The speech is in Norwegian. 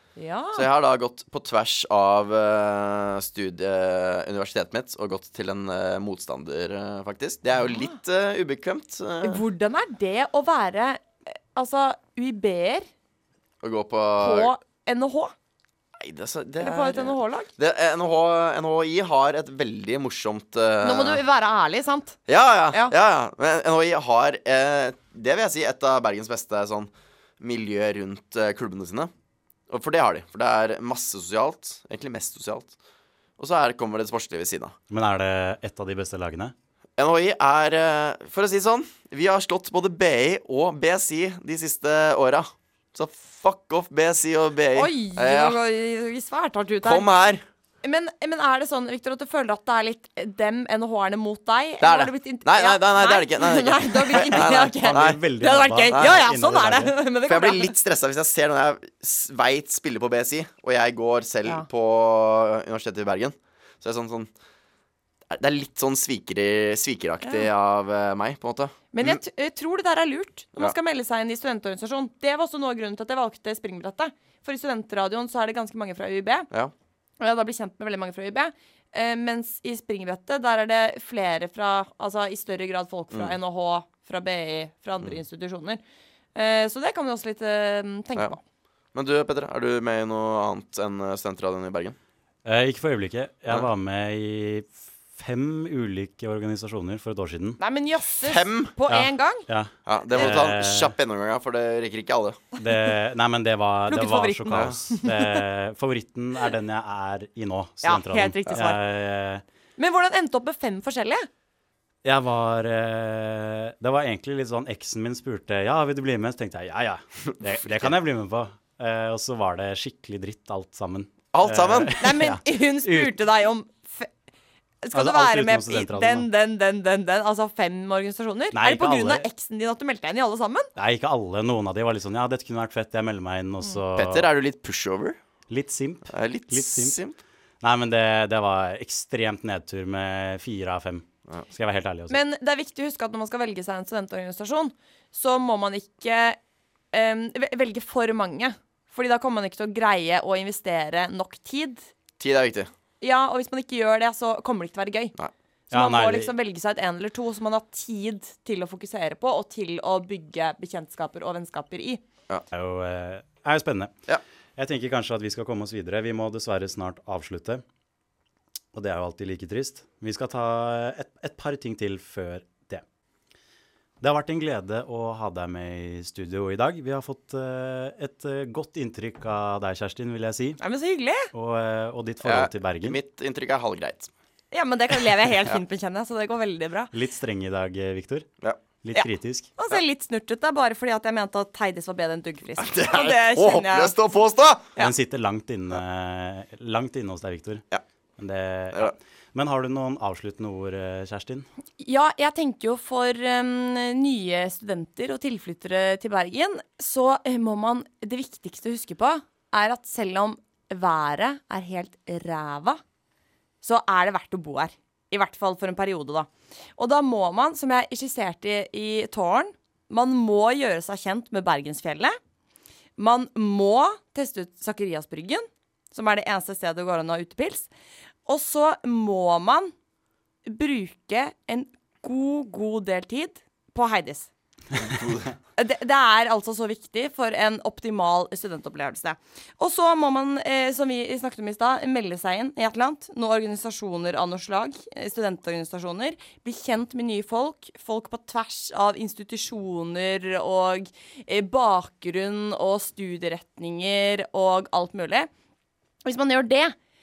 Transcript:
Ja, Så jeg har da gått på tvers av eh, studie, universitetet mitt og gått til en eh, motstander, eh, faktisk. Det er Ah. jo litt eh, ubekvemt eh, Hvordan er det å være eh, altså UiB-er å gå på på NHH? Nei, det, er så- det Eller på et er- NHH-lag? Det, NH, NHI har et veldig morsomt eh, Nå må du være ærlig, sant? Ja, ja. ja. Ja. ja. Men NHI har, eh, det vil jeg si, et av Bergens beste sånn, miljø rundt eh, klubbene sine. Og for det har de. For det er masse sosialt. Egentlig mest sosialt. Og så er, kommer det sportslige ved siden av. Men er det et av de beste lagene? NHI er, eh, for å si det sånn, vi har slått både BI og BSI de siste åra. Så fuck off BSI og BI. Oi, Eh, Ja. det går svært hardt ut Kom her. her! Men, men er det sånn, Victor, at du føler at det er litt dem, NHR-ene, mot Det deg? er Eller har det. du blitt int- Nei, nei, Ja, nei, nei, det er det ikke. Nei, det er Nei, det ikke. du har blitt Nei, nei, internert. nei. Nei, Han blir veldig Det hadde vært labba gøy. Nei, Ja ja, inni sånn det er det. laget. Men det For jeg går blir bra. litt stressa hvis jeg ser noen jeg s- veit spiller på BSI, og jeg går selv Ja. på Universitetet i Bergen. Så det er sånn, sånn Det er litt sånn svikeri, svikeraktig av eh, meg, på en måte. Men jeg, t jeg tror det der er lurt når man Ja. skal melde seg inn i studentorganisasjon. Det var også noe av grunnen til at jeg valgte springbrettet. For i studentradioen så er det ganske mange fra UiB. Ja. Og jeg har da blitt kjent med veldig mange fra UiB. Eh, mens i springbrettet der er det flere fra Altså i større grad folk Mm. fra NHH, fra BI, fra andre institusjoner. Eh, så det kan vi også litt eh, tenke Ja. på. Men du Petter, er du med i noe annet enn eh, Studentradioen i Bergen? Eh, ikke for øyeblikket. Jeg Nei. var med i fem ulike organisasjoner for et år siden. Nei, men jøsses! Fem? På Ja. én gang? Ja, Ja, Det må du ta en Eh. kjapp gjennomgang av, for det rekker ikke alle. det, nei, men det var, det Plukket var så favoritten. kaos. Det, favoritten er den jeg er i nå. Ja, studentradioen. helt riktig svar. Jeg, Men hvordan endte opp med fem forskjellige? jeg var eh, Det var egentlig litt sånn eksen min spurte Ja, vil du bli med? Så tenkte jeg ja, ja. Det, det kan jeg bli med på. Eh, og så var det skikkelig dritt alt sammen. Alt sammen! Nei, men hun spurte deg om fe Skal Altså, du alt være utenom med i den, studentradioen, den, den, den, den? Altså fem organisasjoner? Nei, er det på ikke grunn av alle. eksen din at du meldte deg inn i alle sammen? Nei, ikke alle. Noen av de var litt sånn ja, dette kunne vært fett, jeg melder meg inn. Og så Mm. Petter, er du litt pushover? litt simp. Eh, Litt, Litt simp. simp? Nei, men det, det var ekstremt nedtur med fire av fem. Skal jeg være helt ærlig også. Men det er viktig å huske at når man skal velge seg en studentorganisasjon, så må man ikke em, ve- velge for mange. Fordi da kommer man ikke til å greie å investere nok tid. Tid er viktig. Ja, og hvis man ikke gjør det, så kommer det ikke til å være gøy. Nei. Så Ja, man nei, må vi- liksom velge seg ut én eller to som man har tid til å fokusere på, og til å bygge bekjentskaper og vennskaper i. Det er jo, eh, er jo spennende. Ja. Jeg tenker kanskje at vi skal komme oss videre. Vi må dessverre snart avslutte. Og det er jo alltid like trist. Vi skal ta et, et par ting til før det. Det har vært en glede å ha deg med i studio i dag. Vi har fått eh, et eh, godt inntrykk av deg, Kjerstin, vil jeg si. Nei, men så hyggelig! Og, eh, og ditt Ja, forhold til Bergen. Mitt inntrykk er halvgreit. Ja, men det kan lever jeg helt fint med, kjenner jeg, så det går veldig bra. Litt streng i dag, eh, Victor. Ja. Litt Ja. kritisk. Og så er jeg litt snurt ut, da, bare fordi at jeg mente at Heidis var bedre enn Duggfrisk. Det Og er det kjenner jeg. håpløst å påstå! Ja. Den sitter langt inne, langt inne hos deg, Victor. Ja. Men, det, Ja. ja. Men har du noen avsluttende ord, eh, Kjerstin? Ja, jeg tenker jo for em, nye studenter og tilflyttere til Bergen, så eh, må man Det viktigste å huske på er at selv om været er helt ræva, så er det verdt å bo her. I hvert fall for en periode, da. Og da må man, som jeg skisserte i, i tårn, man må gjøre seg kjent med Bergensfjellet. Man må teste ut Sakariasbryggen, som er det eneste stedet det går an å ha utepils. Og så må man bruke en god, god del tid på Heidis. Det, det er altså så viktig for en optimal studentopplevelse. Og så må man, eh, som vi snakket om i stad, melde seg inn i et eller annet. Noen organisasjoner av noe slag. eh, Studentorganisasjoner. Bli kjent med nye folk. Folk på tvers av institusjoner og eh, bakgrunn og studieretninger og alt mulig. Hvis man gjør det,